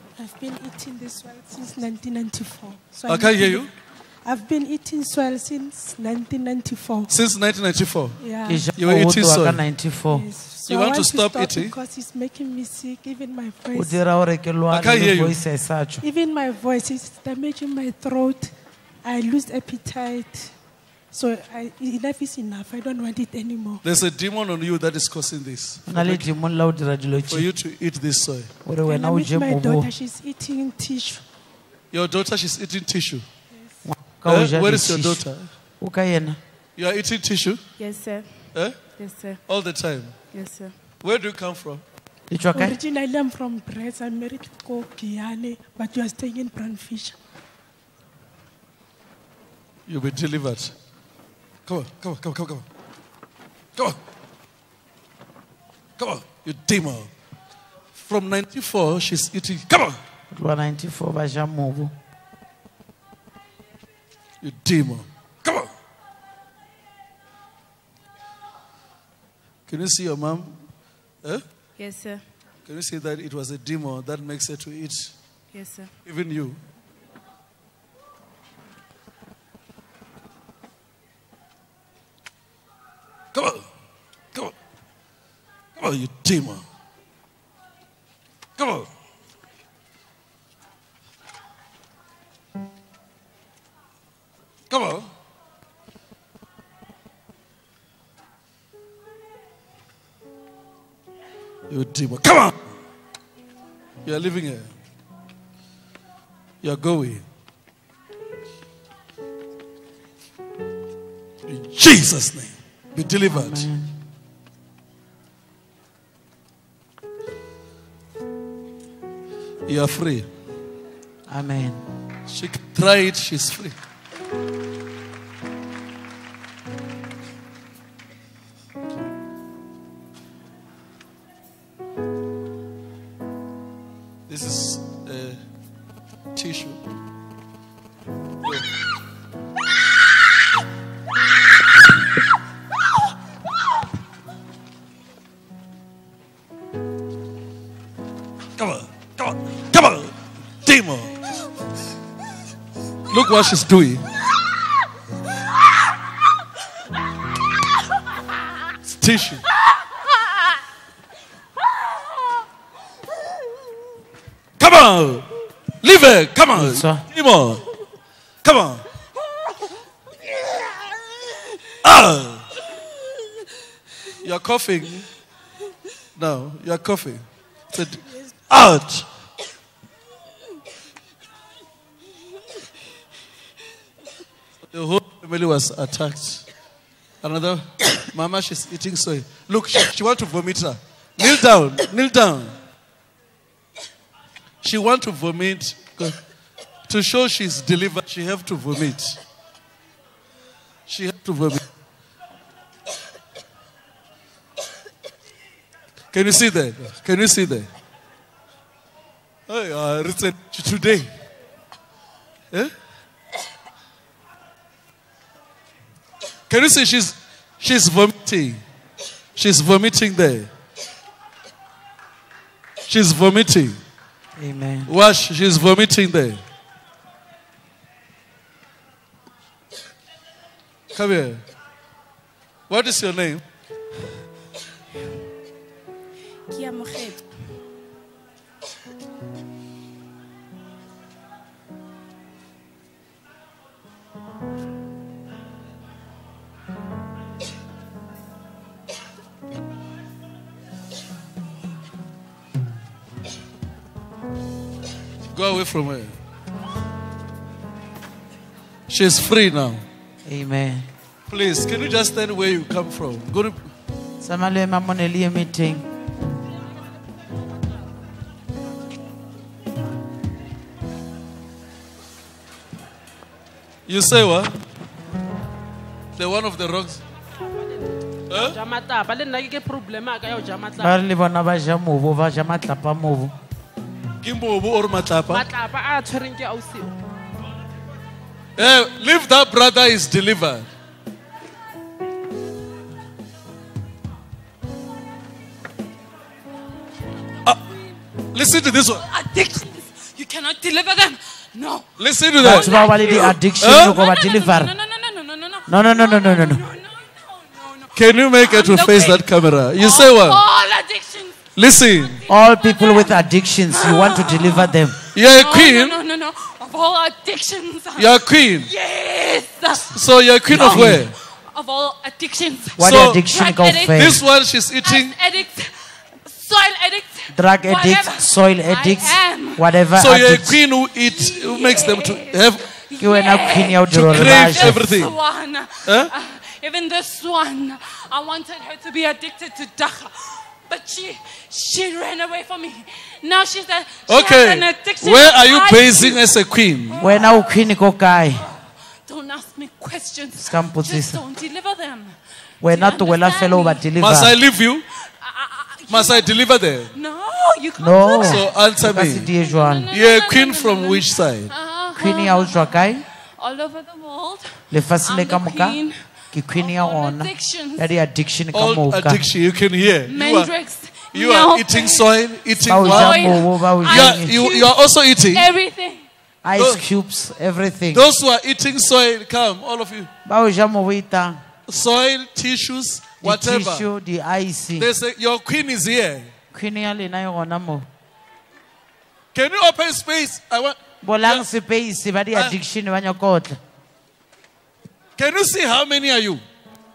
I've been eating this well since 1994. So I oh, can't hear you. I've been eating swell since 1994. Since 1994. Yeah. You were eating mogote wa 94 Yes. So You I want to stop eating? because it's making me sick. Even my voice, dira gore ke I can't hear you. voice sa tswa even my voice is damaging my throat. I lose appetite. So I, enough is enough. I don't want it anymore. There's a demon on you that is causing this. go na le dimong la o dira dilo For you to eat this soy. gore And I'm o my daughter. She's eating tissue. Your daughter, she's eating tissue. Ka o Eh? ja Where is your daughter? o ka yena You are eating tissue Yes, sir. eh? Yes, sir. all the time. Yes, sir. Where do you come from? le Originally, I'm from Brest. I'm married to Ko Kiane, but you are staying in Brandfish. You'll be delivered. Come on, come on, come on, come on, come on. Come on. Come on, you demon. From 94, she's eating. Come on, tloa 94 ba ja mobo you demon. Come on. Can you see your mom? Eh? Yes, sir. Can you see that it was a demon that makes her to eat Yes, sir. even you? Come on. Come on. Come on, you demon. Come on. You demon. Come on. You are living here. You are going. In Jesus' name. Be delivered. You are free. amen She it, she's free. This is uh, tissue. Come on, come on, come on, demon. Look what she's doing. It's. Come on. Leave it. Come on. Sir. Come on. Come on. Ah. You're coughing. No, you're coughing. Said, out. The whole family was attacked. Another mama, she's eating soy. Look, she, she want to vomit her. Kneel down, kneel down. She want to vomit. To show she's delivered, she have to vomit. She have to vomit. Can you see that? Can you see that? Oh, uh, today. Eh? Can you see she's she's vomiting? She's vomiting there. She's vomiting. amen Watch, she's vomiting there. Come here. What is your name? Go away from her. She's free now. amen Please, can you just stand where you come from? Go to, sama le ema mo ne le eme teng you say what? The one of the rocks. Huh? ja matlapa le nna ke ke problema ka ya go ja ba matlapa re le bona ba ja mobo ba ja matlapa mobo Ke mobu or matlapa? matlapa a tshwereng ke ausio Eh, leave that brother is delivered. Ah, listen to this one. Addictions. You cannot deliver them. No. Listen to batho that. ba ba le di-addiction Huh? go ba no, deliver no, no, no, no, no, no, no, no. no no no no no no no No, no, no, no. Can you make it to I'm face okay. that camera? You say what? All addictions. Listen, all people with addictions you want to deliver them you're a queen. No, no, no, no. Of all addictions. You're a queen. Yes. So you're a queen of where? Of all addictions. what So- addiction Drug ka addict. This one she's eating. As addicts. Soil addicts. drug addict whatever. soil addicts I am. whatever So you're a queen who eat, who makes them to have. ke wena queen ya o dira gore crave everything. This one. Huh? uh, even this one. I wanted her to be addicted to dagga. But she she ran away from me. Now she's a she has an Okay, addiction. where are you I- basing as a queen? wena o queen ko kae Don't ask me questions. Just don't deliver them. wena Do you togela fela o ba understand Must I leave you? Must I deliver them? No, you can't no. So answer me. die jwang You're a queen from which side? Uh-huh. queen ya o tswa kae All over the world. lefatshe le I'm ka the moka queen ke queen ya of all ona addictions. ya di-addiction ka addiction, you can hear. You are, you are eating soil, eating ba o Oil. mobo ba o You are, you, you are also eating. Everything. ice cubes everything Those who are eating soil, come, all of you. ba o ja Soil, tissues, whatever. di-tissue di-ice They say, Your queen is here. queen ya lena e gona mo Can you open space? I want. bolang space ba di-addiction ah. ba nyaka o tla Can you see how many are you?